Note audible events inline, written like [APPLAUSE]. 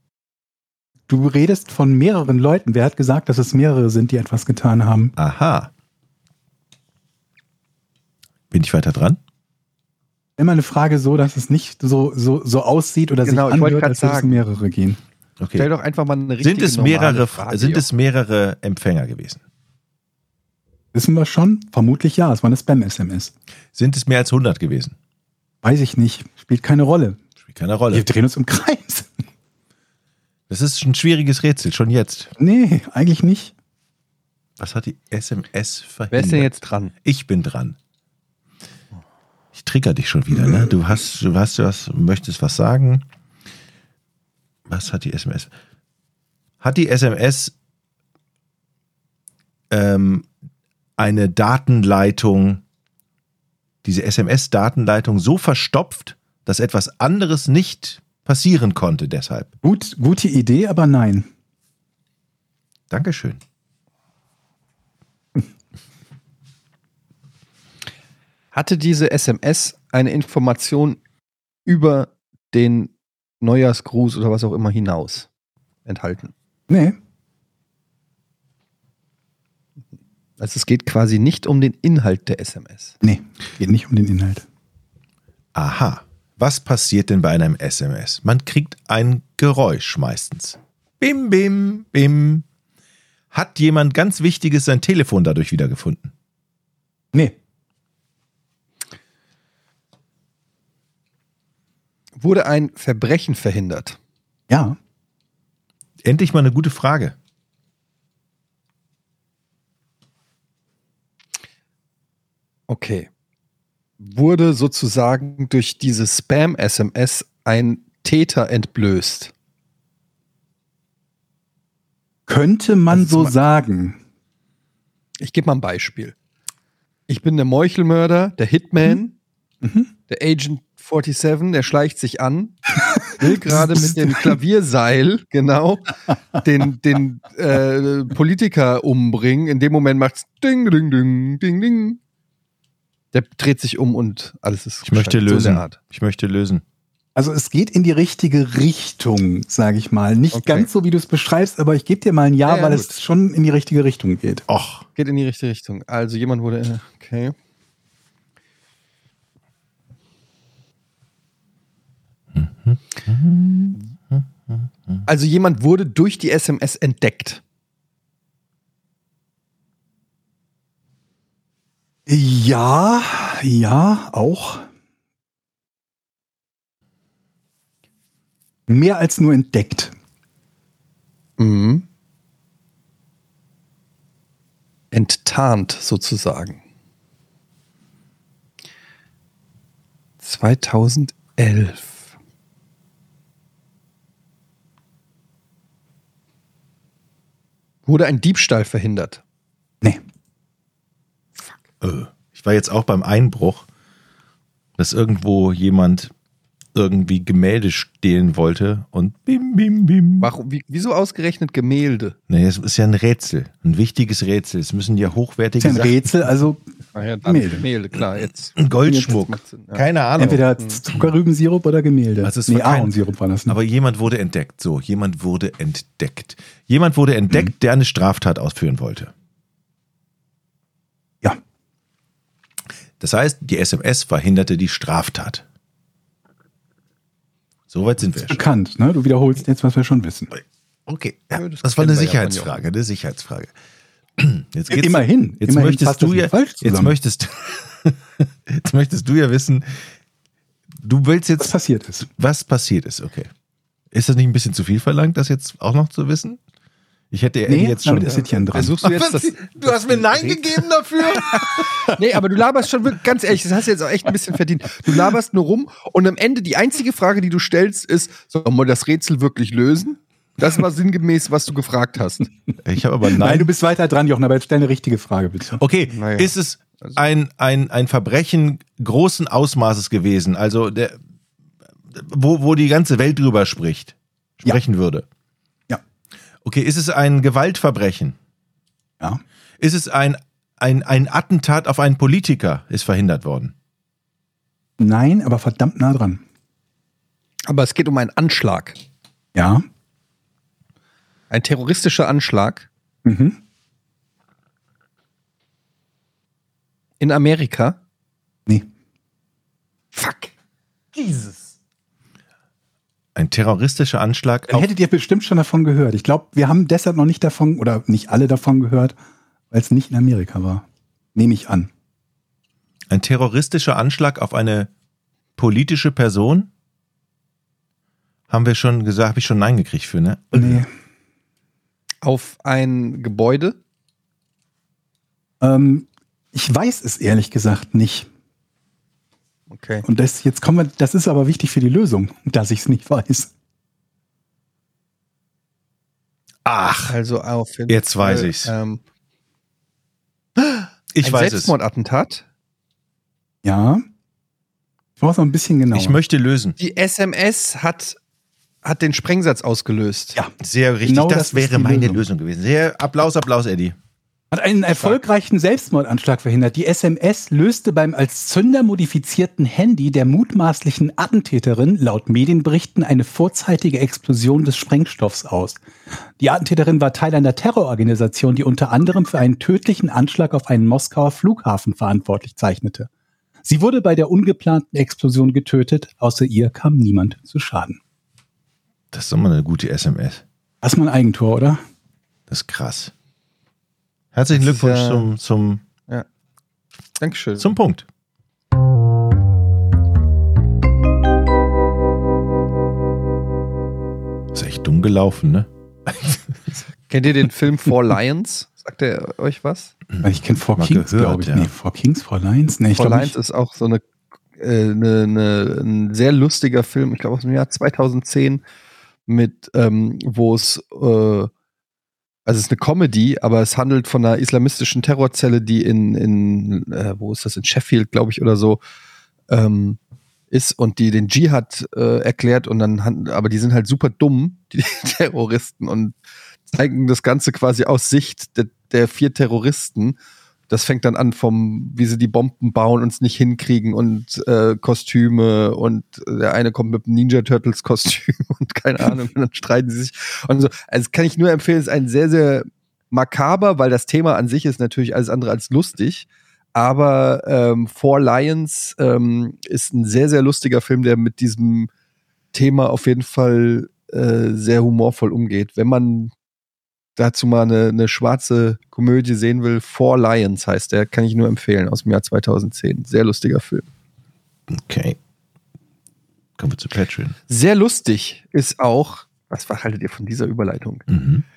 Du redest von mehreren Leuten. Wer hat gesagt, dass es mehrere sind, die etwas getan haben? Aha. Bin ich weiter dran? Immer eine Frage so, dass es nicht so, so, so aussieht oder Genau, sich ich wollte anhört, grad als würden es sagen. mehrere gehen. Stell Okay. doch einfach mal eine richtige Sind es normale mehrere, Frage, sind Jochen. es mehrere Empfänger gewesen? Wissen wir schon? Vermutlich ja, es war eine Spam-SMS. Sind es mehr als 100 gewesen? Weiß ich nicht, spielt keine Rolle. Spielt keine Rolle. Wir drehen uns im Kreis. Das ist ein schwieriges Rätsel, schon jetzt. Nee, eigentlich nicht. Was hat die SMS verhindert? Wer ist denn jetzt dran? Ich bin dran. Ich trigger dich schon wieder, ne? Du hast, du hast, du hast, möchtest was sagen. Was hat die SMS? Hat die SMS ähm, eine Datenleitung, diese SMS-Datenleitung so verstopft, dass etwas anderes nicht passieren konnte deshalb? Gut, gute Idee, aber nein. Dankeschön. Hatte diese SMS eine Information über den Neujahrsgruß oder was auch immer hinaus enthalten? Nee, Also es geht quasi nicht um den Inhalt der SMS. nee, geht nicht um den Inhalt. Aha. Was passiert denn bei einem SMS? Man kriegt ein Geräusch meistens. Bim, bim, bim. Hat jemand ganz Wichtiges sein Telefon dadurch wiedergefunden? Nee, Wurde ein Verbrechen verhindert? ja, Endlich mal eine gute Frage. Okay. Wurde sozusagen durch diese Spam-SMS ein Täter entblößt? könnte man Das ist so mal- sagen. Ich gebe mal ein Beispiel. Ich bin der Meuchelmörder, der Hitman, Mhm. Hm? der Agent 47, der schleicht [LAUGHS] sich an, will gerade mit dem Klavierseil, genau, den, den äh, Politiker umbringen. In dem Moment macht's ding, ding, ding, ding, ding. Der dreht sich um und alles ist Ich möchte gescheitert. So in lösen. der Art. Ich möchte lösen. Also es geht in die richtige Richtung, sage ich mal. Nicht Okay. ganz so, wie du es beschreibst, aber ich gebe dir mal ein Ja, Ja, ja, weil gut. es schon in die richtige Richtung geht. Och, Geht in die richtige Richtung. Also jemand wurde. Okay. Also jemand wurde durch die SMS entdeckt. Ja, ja, auch. mehr als nur entdeckt. Mhm. Enttarnt sozusagen. 2011. Wurde ein Diebstahl verhindert? Nee. Äh, Ich war jetzt auch beim Einbruch, dass irgendwo jemand irgendwie Gemälde stehlen wollte und bim, bim, bim. Warum, wie, wieso ausgerechnet Gemälde? Nee, es ist ja ein Rätsel, ein wichtiges Rätsel. Es müssen ja Ist ja hochwertige ein Sachen, Rätsel, also Gemälde. Gemälde, klar, jetzt. Goldschmuck. Jetzt macht's Sinn, ja. Keine Ahnung. Entweder Zuckerrübensirup oder Gemälde. Also es nee, war kein- Ahornsirup war das. Ne? Aber jemand wurde entdeckt. So, jemand wurde entdeckt. Jemand wurde entdeckt, der eine Straftat ausführen wollte. ja. Das heißt, die SMS verhinderte die Straftat. Soweit sind wir ja schon. Bekannt, ne? Du wiederholst jetzt, was wir schon wissen. Okay, Ja, das das, war eine kennen wir ja von Sicherheitsfrage, eine Sicherheitsfrage. [CLEARS THROAT] Jetzt Immerhin, Jetzt immerhin möchtest passt das du nicht ja, falsch jetzt zusammen. möchtest, [LAUGHS] jetzt möchtest du ja wissen, du willst Was jetzt, was, passiert ist. passiert ist. Okay, ist das nicht ein bisschen zu viel verlangt, das jetzt auch noch zu wissen? Ich hätte ja Nee, Äh, jetzt damit schon. ist Hätchen dran. Versuchst du jetzt das, du hast mir Nein gegeben dafür. [LAUGHS] Nee, aber du laberst schon wirklich, ganz ehrlich, das hast du jetzt auch echt ein bisschen verdient. Du laberst nur rum und am Ende die einzige Frage, die du stellst, ist: Sollen wir das Rätsel wirklich lösen? Das war sinngemäß, was du gefragt hast. Ich habe aber Nein. Nein. du bist weiter dran, Jochen, aber jetzt stell eine richtige Frage, bitte. Okay, Naja. ist es ein, ein, ein Verbrechen großen Ausmaßes gewesen, also der, wo, wo die ganze Welt drüber spricht, Ja. sprechen würde? Ja. Okay, ist es ein Gewaltverbrechen? Ja. Ist es ein, ein, ein Attentat auf einen Politiker, ist verhindert worden? Nein, aber verdammt nah dran. Aber es geht um einen Anschlag. Ja. Ein terroristischer Anschlag Mhm. in Amerika. Nee. Fuck. Ein terroristischer Anschlag Dann auf... hättet ihr bestimmt schon davon gehört. Ich glaube, wir haben deshalb noch nicht davon oder nicht alle davon gehört, weil es nicht in Amerika war. Nehme ich an. Ein terroristischer Anschlag auf eine politische Person? Haben wir schon gesagt, habe ich schon Nein gekriegt für, ne? Nee. Auf ein Gebäude. Ähm, ich weiß es ehrlich gesagt nicht. Okay. Und das, jetzt kommen wir, das ist aber wichtig für die Lösung, [LAUGHS] dass ich es nicht weiß. Ach, Also auf jeden Jetzt weiß Fall, ich's. Ähm, ich ein weiß es. Selbstmordattentat. Ja. Ich brauche es noch ein bisschen genauer. Ich möchte lösen. Die SMS hat, hat den Sprengsatz ausgelöst. ja. Sehr richtig. Genau das, das ist wäre die meine Lösung. Lösung. gewesen. Sehr Applaus, Applaus, Eddie. Hat einen erfolgreichen Selbstmordanschlag verhindert. Die SMS löste beim als Zünder modifizierten Handy der mutmaßlichen Attentäterin laut Medienberichten eine vorzeitige Explosion des Sprengstoffs aus. Die Attentäterin war Teil einer Terrororganisation, die unter anderem für einen tödlichen Anschlag auf einen Moskauer Flughafen verantwortlich zeichnete. Sie wurde bei der ungeplanten Explosion getötet, außer ihr kam niemand zu Schaden. Das ist immer eine gute SMS. Das ist mal ein Eigentor, oder? Das ist krass. Herzlichen Das ist Glückwunsch ja- zum, zum, Dankeschön. zum Punkt. Ist echt dumm gelaufen, ne? Kennt ihr den Film Four Lions? Sagt er euch was? Ich kenne Four Mal Kings, gehört, glaube ich. ja. Nee, Four Kings, Four Lions. Nee, ich Four glaub Lions nicht. ist auch so eine, äh, eine, eine, ein sehr lustiger Film, ich glaube aus dem Jahr 2010, mit, ähm, wo es, äh, also es ist eine Comedy, aber es handelt von einer islamistischen Terrorzelle, die in, in äh, wo ist das, in Sheffield, glaube ich, oder so, ähm, ist und die den Dschihad äh, erklärt und dann, han- aber die sind halt super dumm, [LAUGHS] die Terroristen und zeigen das Ganze quasi aus Sicht der, der vier Terroristen. Das fängt dann an vom, wie sie die Bomben bauen und es nicht hinkriegen und äh, Kostüme und äh, der eine kommt mit einem Ninja Turtles Kostüm [LAUGHS] und keine Ahnung und dann streiten sie sich und so. Also das kann ich nur empfehlen, ist ein sehr, sehr makaber, weil das Thema an sich ist natürlich alles andere als lustig. Aber ähm, Four Lions ähm, ist ein sehr, sehr lustiger Film, der mit diesem Thema auf jeden Fall äh, sehr humorvoll umgeht. Wenn man dazu mal eine, eine schwarze Komödie sehen will, Four Lions heißt der, kann ich nur empfehlen, aus dem Jahr 2010. Sehr lustiger Film. Okay. Kommen wir zu Patreon. Sehr lustig ist auch, was haltet ihr von dieser Überleitung? Mhm.